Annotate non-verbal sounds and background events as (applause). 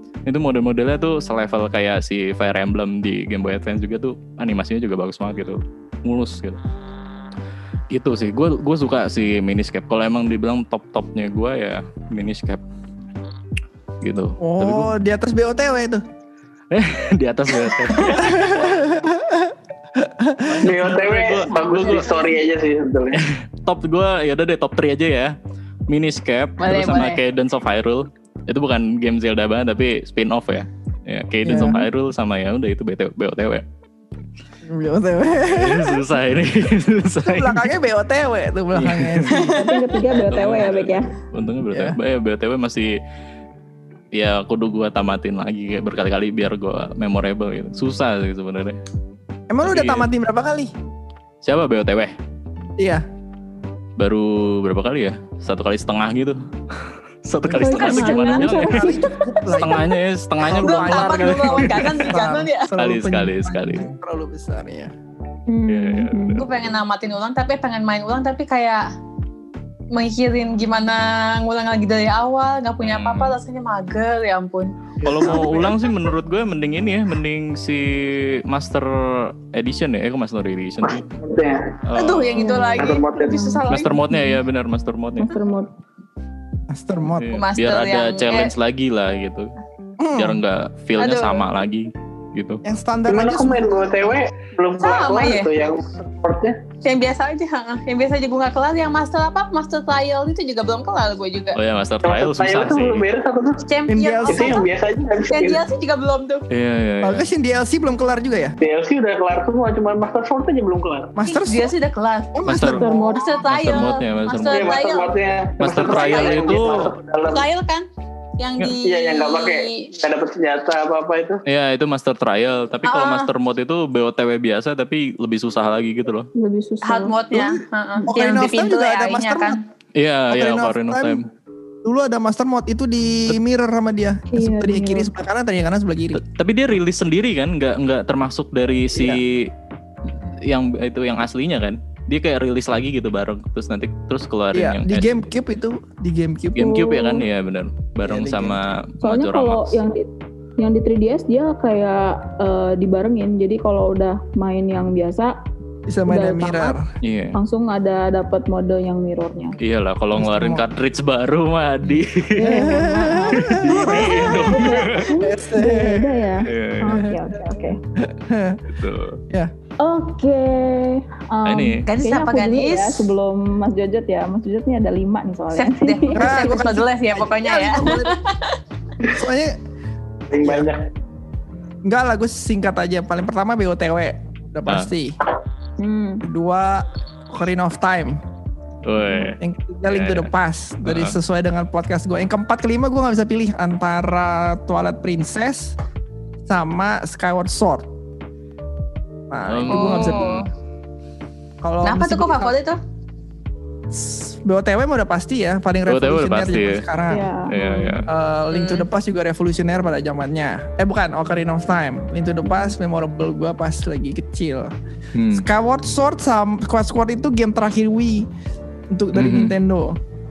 itu model-modelnya tuh selevel kayak si Fire Emblem di Game Boy Advance juga tuh animasinya juga bagus banget gitu mulus gitu gitu sih gue gue suka si Miniscape kalau emang dibilang top topnya gue ya Miniscape gitu Tapi gua- Oh, di atas BOTW itu. (laughs) di atas banget BOTW Gua- bagus gua- di story aja sih sebetulnya. top gue ya udah deh top 3 aja ya Miniscape Boleh, terus sama boleh. Cadence of Hyrule itu bukan game Zelda banget tapi spin off ya ya Cadence Iya. of Hyrule sama ya udah itu BT BOTW BOTW. (laughs) Ini susah ini (laughs) susah ini. belakangnya BOTW tuh (laughs) belakangnya. Tapi yang ketiga BTW ya Bek Iya, ya. untungnya BOTW eh, BOTW masih ya kudu gue tamatin lagi kayak berkali-kali biar gue memorable gitu susah sih sebenarnya Emang lu udah Iya. tamatin berapa kali? siapa BOTW Iya. baru berapa kali ya satu kali setengah gitu (laughs) satu kali Satu setengah kali tuh gimana setengah, bilang ya? satu setengahnya ya setengahnya Belum belum Belum kelar tamat kali. dulu lawan kanan di (laughs) kanan ya. Sekali, Selalu sekali, penyimpanannya sekali. Terlalu besar ya. Hmm. Iya, iya, bener. gue pengen namatin ulang tapi pengen main ulang tapi kayak mikirin gimana ngulang lagi dari awal nggak punya Hmm. apa-apa rasanya mager ya ampun Kalau mau ulang sih menurut gue mending ini ya, mending si Master Edition ya, eh kok Master Edition sih? Maksudnya, Eh, aduh ya yang itu lagi Hmm. Master mode lebih susah lagi Master Mode-nya ya benar Master Mode-nya. Master Mode. Master mod. Iya, Master Biar ada yang- challenge lagi lah gitu, Hmm, biar nggak feel-nya Aduh. sama lagi gitu. Yang standar Gimana aja aku main BOTW belum Sama kelar kelar ya. tuh yang supportnya. yang biasa aja (laughs) heeh. yang biasa aja gue nggak kelar yang master apa master trial itu juga belum kelar gue juga Oh ya Master Yang Trial susah tuh sih. belum beres aku tuh. champion Yang of Itu yang biasa aja habis yang dia sih juga belum tuh Iya iya. iya. Bagus ya. yang DLC belum kelar juga ya? DLC udah kelar semua, cuma Master Sword aja belum kelar. Master dia sih udah kelar Oh, Master, Master Mode. Master master trial Mode-nya, Master Master Iya, Mode. Master Trial. Sword-nya. Master Trial Trial itu- masuk ke dalam. trial kan yang di Iya, yang nggak pakai, nggak dapet senjata apa-apa itu. Iya itu Master Trial, tapi kalau Ah. Master Mode itu BOTW biasa tapi lebih susah lagi gitu loh. Lebih susah. hard mode-nya heeh. Ocarina Iya. yang di of Time pintu juga ada AI-nya master kan Iya iya Ocarina Ocarina of of Time. Dulu ada Master mod itu di mirror sama dia. Iya, tadi di kiri mirror. sebelah kanan, tadi kanan sebelah kiri. T- Tapi dia rilis sendiri kan, nggak nggak termasuk dari si Iya. yang itu yang aslinya kan. Dia kayak rilis lagi gitu bareng, terus nanti terus keluarin Iya, yang Iya. di eh, GameCube itu, di GameCube. GameCube ya kan ya benar, bareng Iya, di sama Soalnya Majora kalau Max. yang di Yang di 3DS dia kayak eh, dibarengin. Jadi kalau udah main yang biasa sama ada Udah mirror. (laughs) Iya. langsung ada dapat mode yang mirrornya. (laughs) Iyalah kalau ngeluarin Semua. Iya, cartridge baru mah (laughs) di. Iya, Mirror. Beda ya. Iya, iya, Oke oke oke. gitu. Iya. Oke. Nah, em, ini. Gadis kayaknya apa aku dulu gadis? ya sebelum Mas Jojot ya. Mas Jojot nih ada lima nih soalnya. Sep (laughs) deh, itu Nah, saya gua kasih- jelas ya pokoknya ya. Iya, Soalnya Paling banyak. enggak lah gue singkat aja. Paling pertama BOTW udah Ah. pasti. Hmm. Kedua Ocarina of Time. Woi. Yang ketiga Link Iya, to the Past. Dari sesuai dengan podcast gue. Yang keempat kelima gue nggak bisa pilih antara Twilight Princess sama Skyward Sword. Nah, itu gue nggak bisa pilih. Oh. Kalau Kenapa mesti tuh kok pilih favorit tuh? S- BOTW mah udah pasti ya, paling BOTW udah revolusioner pasti zaman ya. sekarang. Ya. Iya, iya. Eh, Link to the Past juga revolusioner pada zamannya. Eh bukan, Ocarina of Time. Link to the Past memorable gua pas lagi kecil. Hmm. Skyward Sword sama Skyward Sword itu game terakhir Wii untuk dari Mhm. Nintendo.